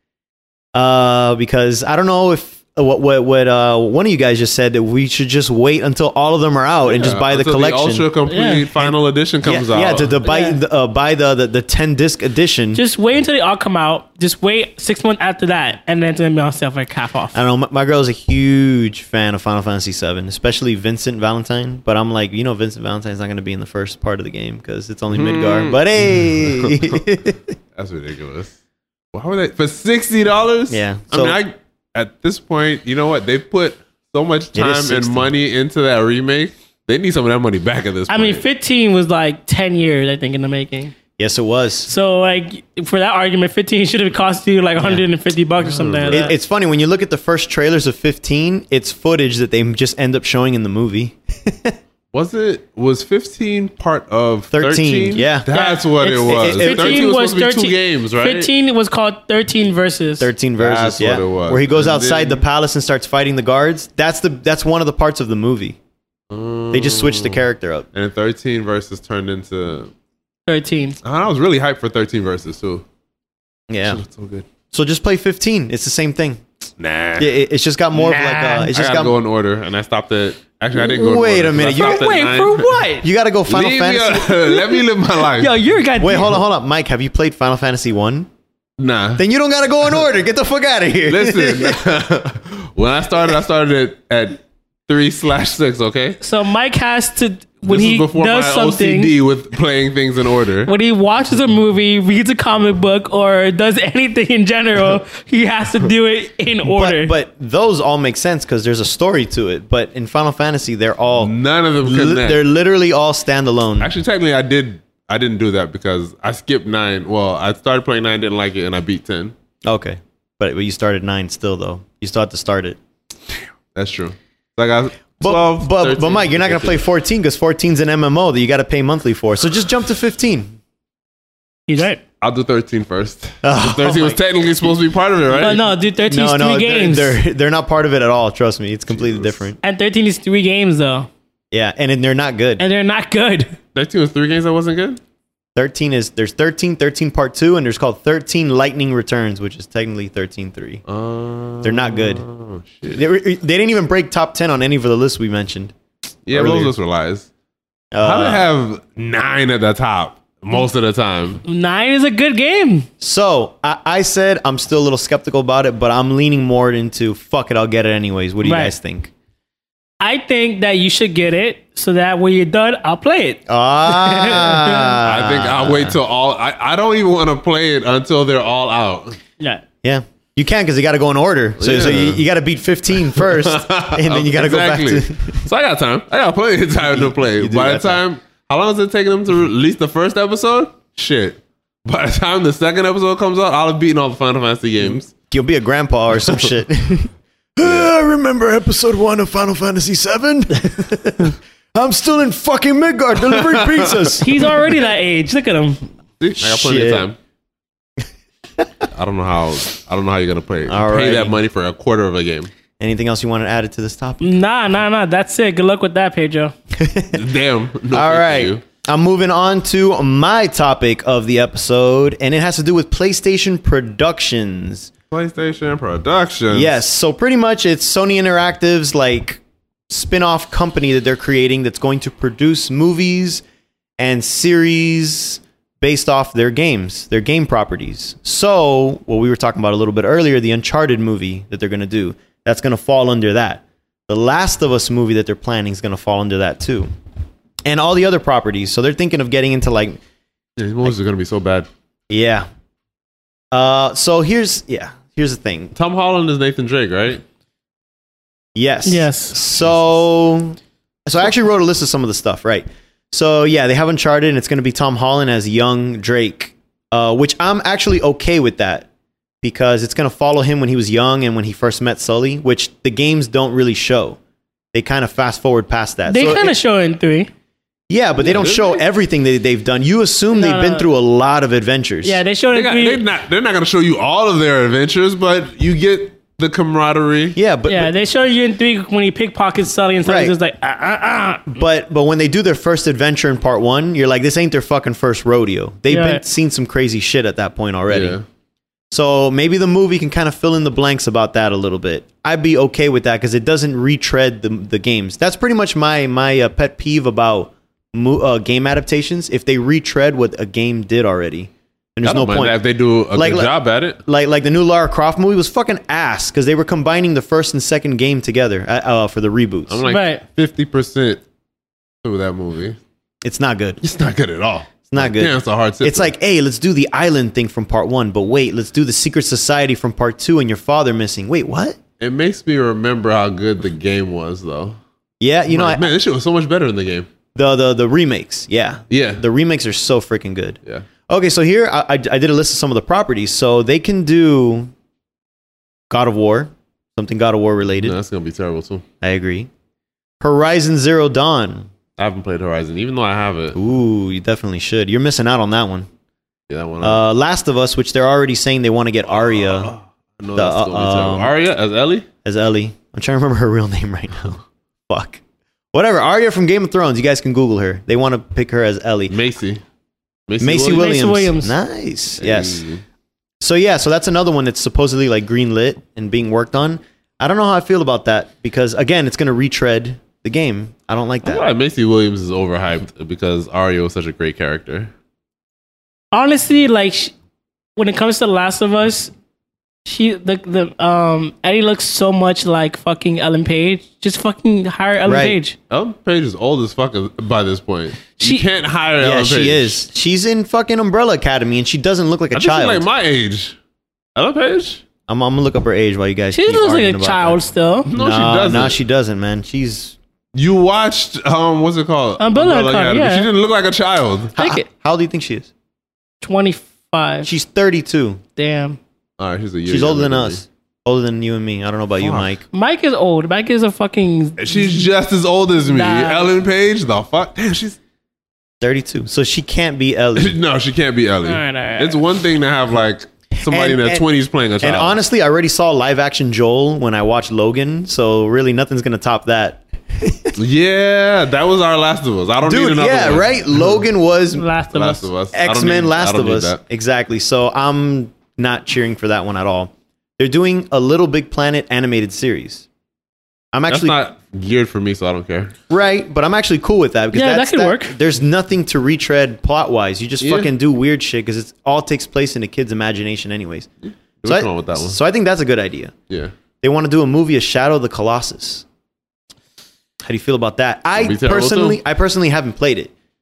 Uh, because I don't know if uh, what what what uh one of you guys just said that we should just wait until all of them are out and just Yeah, buy the Uh, until collection. The Ultra Complete Yeah. Final Edition comes yeah, out. yeah, to, to buy Yeah. the, uh, buy the, the the ten disc edition. Just wait until they all come out. Just wait six months after that, and then it's gonna be on sale for like half off. I don't know. My, my girl's a huge fan of Final Fantasy VII, especially Vincent Valentine. But I'm like, you know, Vincent Valentine's not going to be in the first part of the game because it's only Midgar. Hmm. But hey, That's ridiculous. Why would they for sixty dollars? Yeah, so- I mean, I at this point, you know what? They put so much It is time and 60. money into that remake. They need some of that money back at this. I point. mean, 15 was like 10 years, I think, in the making. yes, it was. So, like, for that argument, 15 should have cost you like 150 bucks or something. Like It, that. it's funny when you look at the first trailers of 15. It's footage that they just end up showing in the movie. was it was fifteen part of 13, thirteen? yeah. that's Yeah. what It's- it was. it- it- thirteen was, supposed to be two games, right? 15 was called 13 versus. 13 verses, That's yeah, what it was. where he goes And outside then- the palace and starts fighting the guards. That's the that's one of the parts of the movie. They just switched the Oh. character up. and thirteen versus turned into. 13. I was really hyped for thirteen versus too. It Yeah. looked so good. So just play 15. It's the same thing. Nah. Yeah, it, it's just got more of like a, it's I just gotta got go in order, and I stopped at. Actually, I didn't go. in Wait order, a minute, I you- stopped at Wait, nine. for what? you got to go Final Leave me Fantasy. al- let me live my life. Yo, you're a goddamn. Wait, hold on, hold on, Mike. Have you played Final Fantasy One? nah. Then you don't gotta go in order. Get the fuck out of here. Listen, when I started, I started at, at three slash six. Okay, So, Mike has to, when this he is before my does something, OCD with playing things in order. when he watches a movie, reads a comic book, or does anything in general, he has to do it in order. but, but those all make sense because there's a story to it. But in Final Fantasy, they're all None of them li- connect. they're literally all standalone. Actually, technically, I did. I didn't do that because I skipped nine. Well, I started playing nine, didn't like it, and I beat ten. Okay, but, but you started nine still though. You still have to start it. That's true. Like I, But 12, but 13, but Mike, you're not gonna 15. play 14 because 14's an MMO that you gotta pay monthly for. So just jump to 15. He's right. I'll do 13 first. Oh, 13 was technically supposed to be part of it, right? But Uh, no, dude, 13 Uh, is 3 No, no, they're, games. they're they're not part of it at all. Trust me, it's completely Jesus. different. and 13 is 3 games, though. Yeah, and, and they're not good. And they're not good. 13 was three games that wasn't good. 13 is there's 13 13 part 2 and there's called 13 lightning returns which is technically 13 3 Um, they're not good oh shit! they, were- they didn't even break top 10 on any of the lists we mentioned Yeah, earlier. those just were lies. How do they uh, have nine at the top most of the time? 9 is a good game. so I, I said i'm still a little skeptical about it but i'm leaning more into fuck it i'll get it anyways what do you Right. guys think I think that you should get it so that when you're done, I'll play it. Uh. ah I think I'll wait till all. I, I don't even want to play it until they're all out. Yeah. yeah you can because you got to go in order so, so you, Yeah. you got to beat 15 first and then you got to go back to so I got time. I got plenty of time to play. you do By the got time. time, how long is it taking them to release the first episode? Shit. By the time the second episode comes out, I'll have beaten all the Final Fantasy games. you'll be a grandpa or some shit. I remember episode one of Final Fantasy VII. I'm still in fucking Midgard delivering pizzas. He's already that age. Look at him. See, I got plenty Shit. of time. I don't know how. I don't know how you're gonna play. it. All Pay that right. money for a quarter of a game. Anything else you want to add to this topic? Nah, nah, nah. That's it. Good luck with that, Pedro. Damn. No All thank right. you. I'm moving on to my topic of the episode, and it has to do with PlayStation Productions. PlayStation Productions. Yes. So pretty much it's Sony Interactive's like spin-off company that they're creating that's going to produce movies and series based off their games, their game properties. So, what we were talking about a little bit earlier, the Uncharted movie that they're going to do, that's going to fall under that. The Last of Us movie that they're planning is going to fall under that too. And all the other properties. So they're thinking of getting into like Yeah, These movies are gonna be so bad. yeah. Uh so here's yeah, here's the thing. Tom Holland is Nathan Drake, right? Yes. Yes. So, so I actually wrote a list of some of the stuff, right? So yeah, they have Uncharted, and it's going to be Tom Holland as young Drake, uh, which I'm actually okay with that because it's going to follow him when he was young and when he first met Sully, which the games don't really show. They kind of fast forward past that. They So kind it- of show in 3. yeah, but they don't show everything that they've done. You assume No, they've been no. through a lot of adventures. Yeah, they showed They in got, 3. they're not. They're not gonna show you all of their adventures, but you get the camaraderie. Yeah, but yeah, but, they show you in three when he pickpockets Sully and Sully's Right. just like, ah, ah, ah. Mm-hmm. but but when they do their first adventure in part one, you're like, this ain't their fucking first rodeo. They've Yeah. been seen some crazy shit at that point already. Yeah. So maybe the movie can kind of fill in the blanks about that a little bit. I'd be okay with that because it doesn't retread the, the games. That's pretty much my my uh, pet peeve about mo- uh, game adaptations. If they retread what a game did already, I and there's don't no mind point. that if they do a Like- good like- job at it. like like the new Lara Croft movie was fucking ass because they were combining the first and second game together uh, uh, for the reboots. I'm like Right. fifty percent through that movie. it's not good. It's not good at all. It's not good. Damn, it's a hard system. It's like, hey, let's do the island thing from part one, but wait, let's do the secret society from part two and your father missing. Wait, what? it makes me remember how good the game was, though. Yeah, you know, I, like, man, this shit was so much better in the game. the the the remakes. Yeah, Yeah. the remakes are so freaking good. yeah. Okay, so here I, I, I did a list of some of the properties, so they can do God of War, something God of War related. No, that's gonna be terrible too. I agree. Horizon Zero Dawn. I haven't played Horizon, even though I have it. Ooh, you definitely should. You're missing out on that one. Yeah, that one. Uh, Last of Us, which they're already saying they want to get Arya I know the, that's gonna be terrible. um, Arya as Ellie. as Ellie. I'm trying to remember her real name right now. Fuck. Whatever. Arya from Game of Thrones. You guys can Google her. They want to pick her as Ellie. Macy. Macy Williams. Williams. Macy Williams. Nice. Yes. Hey. So yeah, so that's another one that's supposedly like greenlit and being worked on. I don't know how I feel about that because again, it's going to retread the game. I don't like I that. feel like Macy Williams is overhyped because Arya was such a great character. honestly, like sh- when it comes to Last of Us, she the the um Eddie looks so much like fucking Ellen Page. Just fucking hire Ellen Right. Page. Ellen Page is old as fuck by this point. She She- you can't hire Yeah, Ellen Page. she is. She's in fucking Umbrella Academy and she doesn't look like a I think child. she's like my age. Ellen Page? I'm, I'm gonna look up her age while you guys. She keep looks like arguing a about child still. No, That. No, she doesn't. No, she doesn't, man. She's you watched um, what's it called? Umbrella Academy, yeah. She didn't look like a child. Take how, it. how old do you think she is? Twenty five. She's 32. Damn. All right, she's a year. She's younger older than me. us. Older than you and me. I don't know about you, Fuck. Mike. Mike is old. Mike is a fucking She's just as old as me. Nah. Ellen Page, the fuck? Damn, she's 32. So she can't be Ellie. no, she can't be Ellie. All right, all right. It's one thing to have like somebody And- in their and- twenties playing a child. and honestly, I already saw live action Joel when I watched Logan. So really, nothing's gonna top that. yeah, that was our Last of Us. I don't need Dude, another yeah, one. right. Logan was Last of Last Us. of Us. I don't X Men, need- I Last don't of need Us. that. Exactly. So I'm not cheering for that one at all. They're doing a Little Big Planet animated series. I'm That's actually not geared for me, so I don't care. right, but I'm actually cool with that because Yeah, that that's- could work. There's nothing to retread plot wise. You just Yeah. fucking do weird shit because it all takes place in a kid's imagination, anyways. So What's I- wrong with that one? so I think that's a good idea. Yeah, They want to do a movie of Shadow of the Colossus. How do you feel about that? I be terrible, personally, too. I personally haven't played it.